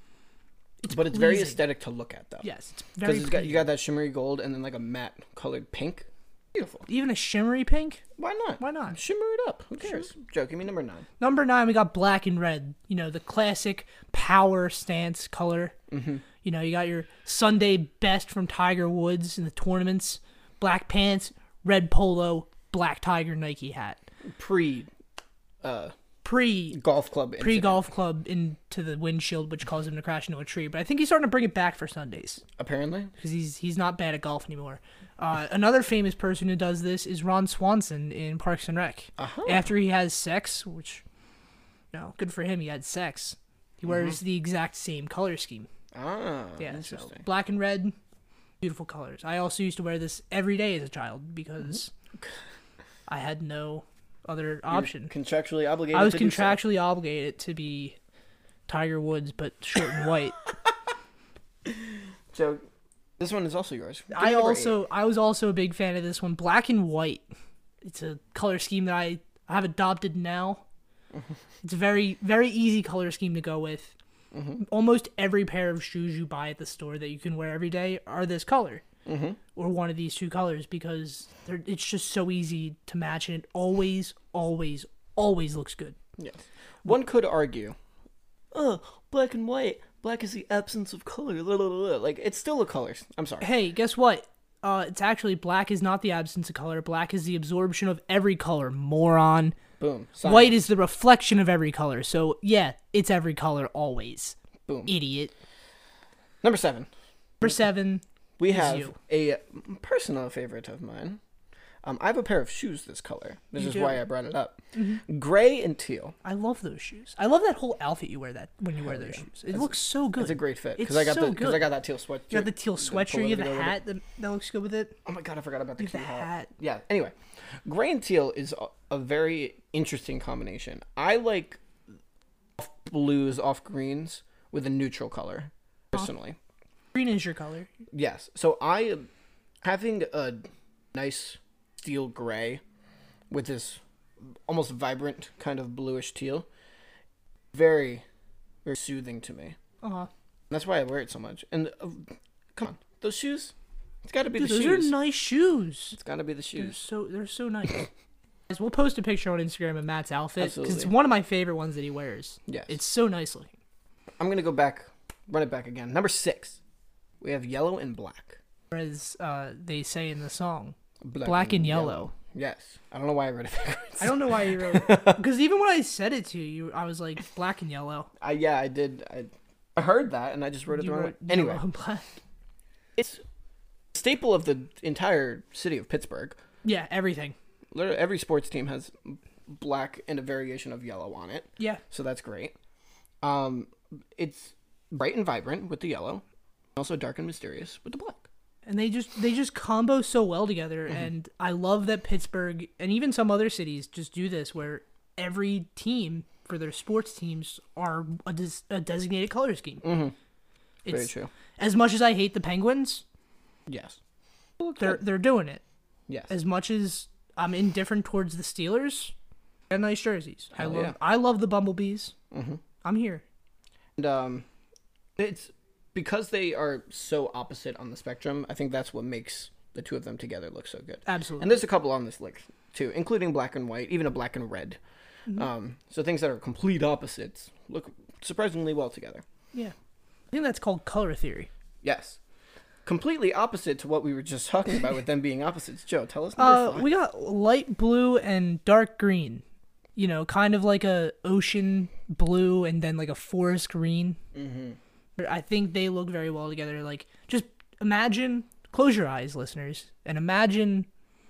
but it's very pleasing. aesthetic to look at though. Yes, it's very. Because it's got you pretty. got that shimmery gold and then like a matte colored pink. Beautiful. even a shimmery pink. Why not? Why not? Shimmer it up. Who cares? Joe, give me number nine. Number nine, we got black and red. You know, the classic power stance color. Mm-hmm. You know, you got your Sunday best from Tiger Woods in the tournaments. Black pants, red polo, black tiger Nike hat. Pre Pre golf club. pre incident. golf club into the windshield, which caused him to crash into a tree. But I think he's starting to bring it back for Sundays Apparently, because he's he's not bad at golf anymore. Uh, another famous person who does this is Ron Swanson in Parks and Rec. Uh-huh. After he has sex, which no, good for him, he had sex. He wears the exact same color scheme. Yeah, ah, so Mm-hmm. interesting. black and red, beautiful colors. I also used to wear this every day as a child because Mm-hmm. I had no other option. Contractually obligated. I was to do so. contractually obligated to be Tiger Woods, but short and white. So this one is also yours. Give me I number also I was also a big fan of this one, black and white. It's a color scheme that I I have adopted now. It's a very very easy color scheme to go with. Mm-hmm. Almost every pair of shoes you buy at the store that you can wear every day are this color. Mm-hmm. Or one of these two colors because they're, it's just so easy to match and it always, always, always looks good. eight. Yes. One could argue, oh, black and white. Black is the absence of color. la, la, la, la." Like it's still a color. I'm sorry. Hey, guess what? Uh, it's actually black is not the absence of color. Black is the absorption of every color. Moron. Boom. Sign. White is the reflection of every color. So yeah, it's every color always. Boom. Idiot. Number seven. Number seven. We have you. a personal favorite of mine. Um, I have a pair of shoes this color. This is do. Mm-hmm. why I brought it up. Gray and teal. I love those shoes. I love that whole outfit you wear that when you wear those shoes. It looks so good. It's a great fit It's because I got so the because good. I got that teal sweatshirt. You got the teal sweatshirt. You have pullover to go the with it. hat that, that looks good with it. Oh my god, I forgot about the, have the key hat. hat. Yeah. Anyway, gray and teal is a, a very interesting combination. I like off blues, off greens with a neutral color personally. Green is your color. Yes. So I am having a nice steel gray with this almost vibrant kind of bluish teal. Very, very soothing to me. Uh huh. That's why I wear it so much. And uh, come on, those shoes. It's got to be the Those shoes. are nice shoes. it's got to be the shoes. So they're so nice. We'll post a picture on Instagram of Matt's outfit because it's Absolutely. one of my favorite ones that he wears. Yes. It's so nice looking. I'm gonna go back, run it back again. Number six, we have yellow and black. Or As uh, they say in the song, Black, black and yellow. Yes. I don't know why I read it backwards. I don't know why you wrote because even when I said it to you, I was like black and yellow. I, yeah, I did. I, I heard that and I just wrote it the You wrong way. wrote Anyway, yellow and black. it's a staple of the entire city of Pittsburgh. Yeah, everything. Literally every sports team has black and a variation of yellow on it, Yeah, so that's great. Um, it's bright and vibrant with the yellow, also dark and mysterious with the black. and they just they just combo so well together Mm-hmm. and i love that pittsburgh and even some other cities just do this where every team for their sports teams are a, des- a designated color scheme it's, Mm-hmm. Very true. as much as i hate the penguins Yes. they're they're doing it Yes. as much as i'm indifferent towards the steelers and nice jerseys i Hell love yeah. Mm-hmm. i love the bumblebees i'm here And um, it's because they are so opposite on the spectrum. I think that's what makes the two of them together look so good. absolutely And there's a couple on this list too, including black and white, even a black and red. Mm-hmm. Um, so things that are complete opposites look surprisingly well together. yeah i think that's called color theory Yes. Completely opposite to what we were just talking about with them being opposites. Joe, tell us number Uh, five. we got light blue and dark green. You know, kind of like a ocean blue and then like a forest green. Mm-hmm. I think they look very well together. Like, just imagine, close your eyes, listeners, and imagine